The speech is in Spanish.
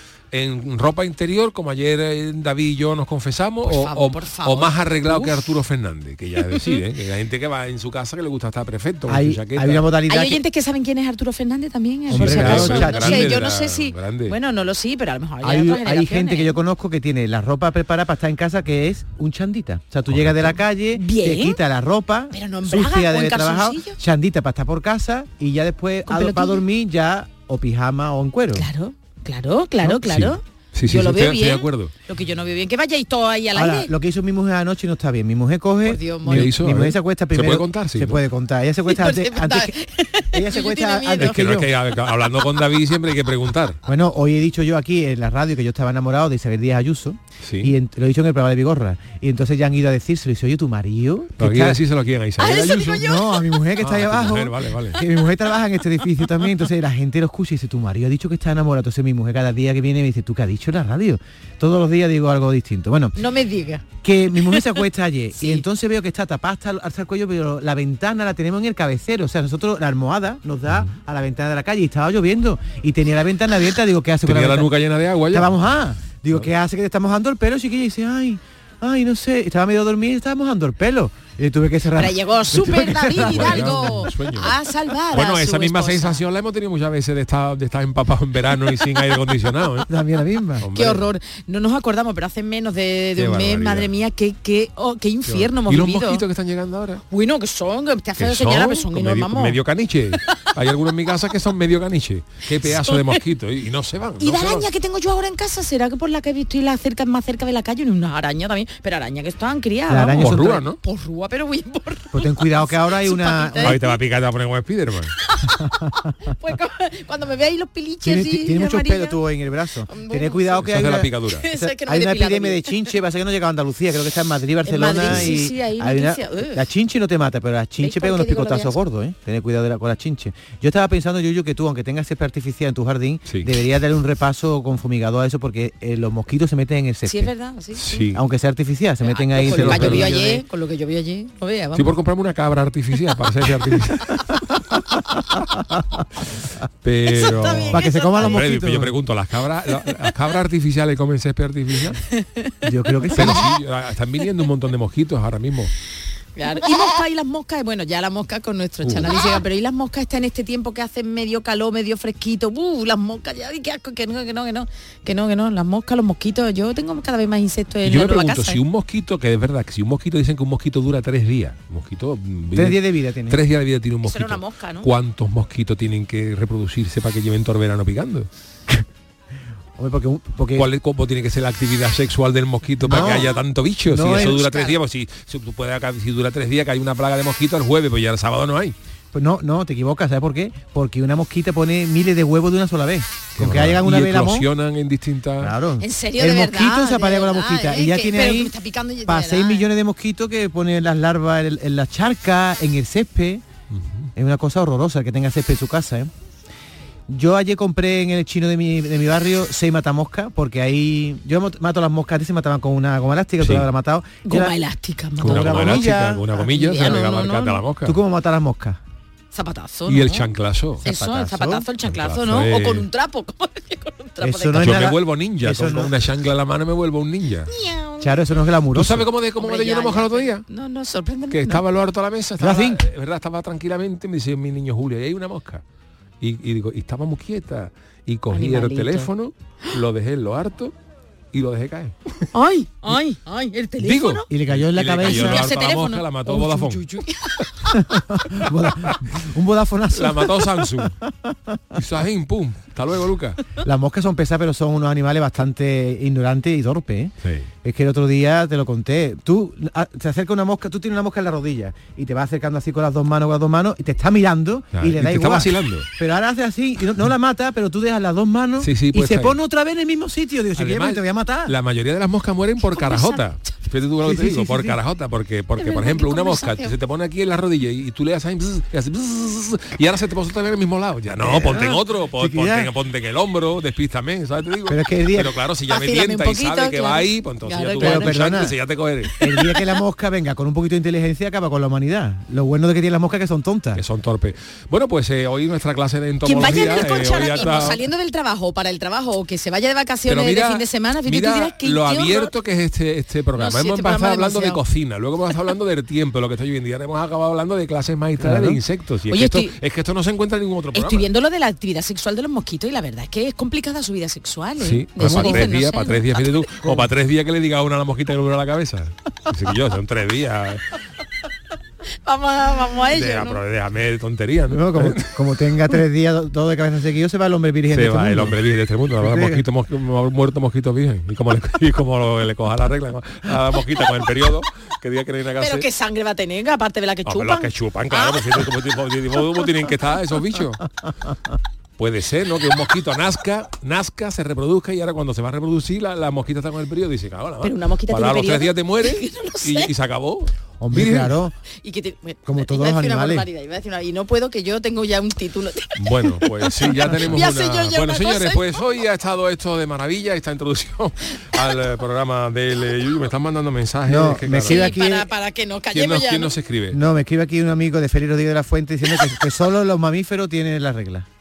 En ropa interior, como ayer eh, David y yo nos confesamos, Por o, favor, o- por o favor. más arreglado que Uf. Arturo Fernández, que ya es decir, ¿eh? que la gente que va en su casa que le gusta estar perfecto, con su Hay, chaqueta. hay una modalidad Hay que- oyentes que saben quién es Arturo Fernández también, eh, Hombre, por si claro, acaso. claro, No sé, grande yo de no la- sé si. grande. Bueno, no lo sé, pero a lo mejor hay, otras hay gente que generaciones. yo conozco que tiene la ropa preparada para estar en casa que es un chandita. O sea, tú llegas de la calle, te Bien. quita la ropa, Pero no en sucia braga, o de en trabajado, calzoncillo. chandita para estar por casa y ya después Con a, para pelotilla. dormir ya o pijama o en cuero. Claro, claro, claro, ¿No? claro. Sí. Sí, sí, yo sí, lo estoy- veo estoy bien. de acuerdo. Lo que yo no veo bien, que vayáis todos ahí al Ahora, aire. lo que hizo mi mujer anoche no está bien. Mi mujer coge. Por Dios, mi- madre. mi, hizo? A mujer ver. se acuesta ¿Se primero. puede contar? Sí, se ¿no? puede contar. Ella se acuesta Pues antes, se antes puede. que, ella se Yuyu acuesta tiene miedo. antes Es que no es yo. que a ver, hablando con David siempre hay que preguntar. Bueno, hoy he dicho yo aquí en la radio que yo estaba enamorado de Isabel Díaz Ayuso Sí. y en- lo he dicho en el programa de Bigorra. Y entonces ya han ido a decírselo y dice, oye, tu marido. que Pero aquí está- decírselo aquí en Isabel Ah, eso digo Ayuso. yo. No, a mi mujer que está Ah, ahí a tu abajo. mujer, vale, vale. Que mi mujer trabaja en este edificio también. Entonces la gente lo escucha y dice, tu marido ha dicho que está enamorado. Entonces mi mujer cada día que viene me dice, ¿tú qué has dicho en la radio? Todos los días digo algo distinto. Bueno, No me digas. que mi mujer se acuesta ayer Sí. y entonces veo que está tapada hasta, el- hasta el cuello, pero la ventana la tenemos en el cabecero. O sea, nosotros la almohada nos da a la ventana de la calle y estaba lloviendo y tenía la ventana abierta. Digo, ¿qué hace con Tenía la ventana? ah, nuca llena de agua ya. Te vamos a. Digo, ¿qué hace que te está mojando el pelo? Chiquilla y dice, ay, ay, no sé, estaba medio dormido y estaba mojando el pelo. Y tuve que cerrar. Pero llegó Me tuve Super que David cerrar. Hidalgo a salvar Bueno, a esa su misma esposa. sensación la hemos tenido muchas veces de estar, de estar empapado en verano y sin aire acondicionado. ¿eh? También la misma. Qué horror. No nos acordamos, pero hace menos de, de Qué un mes, barbaridad. madre mía, qué, qué, oh, qué infierno hemos ¿Y los vivido. mosquitos que están llegando ahora? Bueno, que son, que te hace Que de señalar, pero son con medio, enormes. con medio caniche. Hay algunos en mi casa que son medio caniche. Qué pedazo Son- de mosquito. Y, y no se van. Y no la se van. araña que tengo yo ahora en casa, ¿será que por la que he visto y la cerca más cerca de la calle? Una araña también, pero araña que estaban criadas. Las vamos. arañas son Porrúa, tra- ¿no? Porrúa, pero bien por Pues ten cuidado que ahora hay una... patitas. Ahí te va a picar, te va a poner un Spiderman. Pues Cuando me veáis los piliches Tiene, así tiene muchos amarillos. pelos tú en el brazo. Tened cuidado que Eso hay es de la una, picadura. Eso es que no me hay he una depilado epidemia yo. de chinche, pasa que no llega a Andalucía, creo que está en Madrid, Barcelona Madrid, sí, y sí, hay una- noticia, ugh. la chinche no te mata, pero la chinche por pega qué unos digo lo de picotazos asco? gordos, ¿eh? Tened cuidado de la- con la chinche. Yo estaba pensando, Yuyu, que tú, aunque tengas césped artificial en tu jardín, deberías darle un repaso con fumigador a eso porque eh, los mosquitos se meten en el césped. Sí, es verdad, Ah, pues sí. Aunque sea artificial, se meten ahí. Con se lo que los llovió pelos. ayer, con lo que llovió ayer, no veas, vamos. Estoy por comprarme una cabra artificial para ser artificial. Pero está bien, Para que se eso coman está los Hombre, mosquitos. Yo pregunto, las cabras, la- las cabras artificiales comen césped artificial. Yo creo que sí. Pero sí, ah, están viniendo un montón de mosquitos ahora mismo. Claro. Y mosca y las moscas, eh, bueno, ya la mosca con nuestro Uh. chanal y llega, pero y las moscas está en este tiempo que hacen medio calor, medio fresquito, uh, las moscas, ya, ay, qué asco, que no, que no, que no, que no, que no, las moscas, los mosquitos, yo tengo cada vez más insectos Y en yo la me nueva pregunto casa. si ¿eh? un mosquito, que es verdad que si un mosquito dicen que un mosquito dura tres días, un mosquito mm, vive- Tres días de vida tiene. tres días de vida tiene un Eso mosquito. era una mosca, ¿no? ¿Cuántos mosquitos tienen que reproducirse para que lleven todo el verano picando? Hombre, porque, un- porque ¿Cuál es, cómo tiene que ser la actividad sexual del mosquito para No. que haya tanto bicho? No, si eso el- dura tres días, pues si, si tú puedes acá- si dura tres días que hay una plaga de mosquito el jueves, pues ya el sábado no hay. Pues no, no, te equivocas, ¿sabes por qué? Porque una mosquita pone miles de huevos de una sola vez. Con que hayan una y vez la mosca. eclosionan en distintas. Claro. En serio, el de mosquito verdad, se aparea de con la verdad, mosquita ¿eh? y ya Que- tiene pero que me ahí está picando ya de para verdad, 6 millones de mosquitos que ponen las larvas en, en las charcas, en el césped. Es una cosa horrorosa que tenga césped en su casa. ¿eh? Yo ayer compré en el chino de mi, de mi barrio seis matamoscas porque ahí yo mo- mato las moscas, antes se mataban con una goma elástica, tú Sí. la habrás matado. Yo Goma la- elástica, Con una Otra goma gomilla. elástica, con una gomilla, se Ah, le no, pega no, marcante no. a la mosca. ¿Tú cómo matas las moscas? zapatazo. Y el ¿no? chanclazo. Eso, el zapatazo, el chanclazo, Chanclazo, ¿no? eh. O con un trapo, como decía, con un trapo Eso de no es Yo me nada- vuelvo ninja, eso con, con no- una chancla en la mano me vuelvo un ninja. Claro, eso no es glamuroso. ¿Tú sabes cómo de cómo Hombre, me ya, yo la ya, mosca el otro día? No, no, sorpréndeme. que no. estaba lo harto a la mesa, Yo estaba, así. eh, verdad, estaba tranquilamente y me dice mi niño Julio, "Ahí hay una mosca. Y, y digo, y estaba muy quieta. Y cogí el Animalito. teléfono, lo dejé en lo harto y lo dejé caer. Ay, ay, ay, el Digo. teléfono. Y le cayó en la Y le cabeza cayó en lo Ese harto a la teléfono. mosca, la mató Uy, uy, Vodafone. uy, uy. Voda- un bodafonazo. La mató Samsung. Y Sahin, pum. Hasta luego, Lucas. Las moscas son pesadas, pero son unos animales bastante ignorantes y torpes. ¿eh? Sí. Es que el otro día te lo conté. Tú a- te acerca una mosca, tú tienes una mosca en la rodilla y te vas acercando así con las dos manos, con las dos manos y te está mirando Ah, y y le te da está igual. vacilando. Pero ahora hace así, y no, no la mata, pero tú dejas las dos manos Sí, sí, y pues se ahí. pone otra vez en el mismo sitio. Digo, si quieres, Además, te voy a matar. La mayoría de las moscas mueren por carajota. Fíjate tú lo que Sí, te sí, digo, sí, por sí, sí. carajota, porque, porque por verdad, ejemplo, qué una mosca conversación. se te pone aquí en la rodilla y, y tú le das ahí, bzz, y, hace bzz, y ahora se te pone otra vez en el mismo lado. Ya no, ponte ah, en otro, sí pon- que ya. ponte, en- ponte en el hombro, despístame, ¿sabes? Te digo. Pero es que el día- Pero claro, si ya me Vacílame un tienta y poquito, sabe que claro. va ahí, pues entonces Claro, ya tú claro. vas a Perdona. ya te cogeré. El día que la mosca venga con un poquito de inteligencia acaba con la humanidad. Lo bueno de que tiene las moscas es que son tontas. Que son torpes. Bueno, pues eh, hoy nuestra clase de Quien vaya en entomología... el eh, coche hoy ahora ya mismo, está- saliendo del trabajo o para el trabajo o que se vaya de vacaciones Pero de fin de semana, fíjate, mira tú dirás, qué- lo qué horror. abierto que es este, este programa. No, sí, hemos este empezado programa hablando de demasiado. cocina, luego hemos estado hablando del tiempo, lo que está lloviendo, y ahora hemos acabado hablando de clases magistrales Claro. de insectos. Y Oye, es, que esto, estoy- es que esto no se encuentra en ningún otro programa. Estoy viendo lo de la actividad sexual de los mosquitos y la verdad es que es complicada su vida sexual. ¿eh? Sí, De pues eso para dicen, tres no días, sé, para ¿no? tres días, fíjate tú, o para tres días que le diga a una a la mosquita que le vuela la cabeza. Dice que yo, son tres días, Vamos a, vamos a ello. Deja- ¿no? pero déjame de tonterías, ¿no? No, como, como tenga tres días todo de cabeza seguido, se va el hombre virgen. de Se este va el mundo. hombre virgen de este mundo, habrá mosquito, mosquito, muerto mosquito virgen. Y como le, y como lo- le coja la regla a la mosquita con el periodo, que diga que no hay nada que Pero hacer. qué sangre va a tener, aparte de la que Hombre, chupan. los que chupan, claro, pues, fíjate cómo, ti- cómo- cómo tienen que estar esos bichos. Puede ser, ¿no? Que un mosquito nazca, nazca, se reproduzca y ahora cuando se va a reproducir la, la mosquita está con el periodo y dice, cabrón, Pero una mosquita para tiene los tres periodo. días te muere Yo no y, sé. y se acabó. Hombre, Virgen. claro. Y que te- Como iba a todos decir los una animales. barbaridad, iba a decir una- y no puedo que yo tengo ya un título. Bueno, pues sí, ya tenemos Ya una... sé yo ya bueno, una señores, cosa. pues hoy ha estado esto de maravilla, esta introducción al eh, programa del eh, Yuyu. Me están mandando mensajes. No, que, me escribe Y claro, aquí- para, para que nos ¿Quién, callemos nos, ya. quién ¿no? nos escribe? No, me escribe aquí un amigo de Félix Rodríguez de la Fuente diciendo que, que solo los mamíferos tienen las reglas.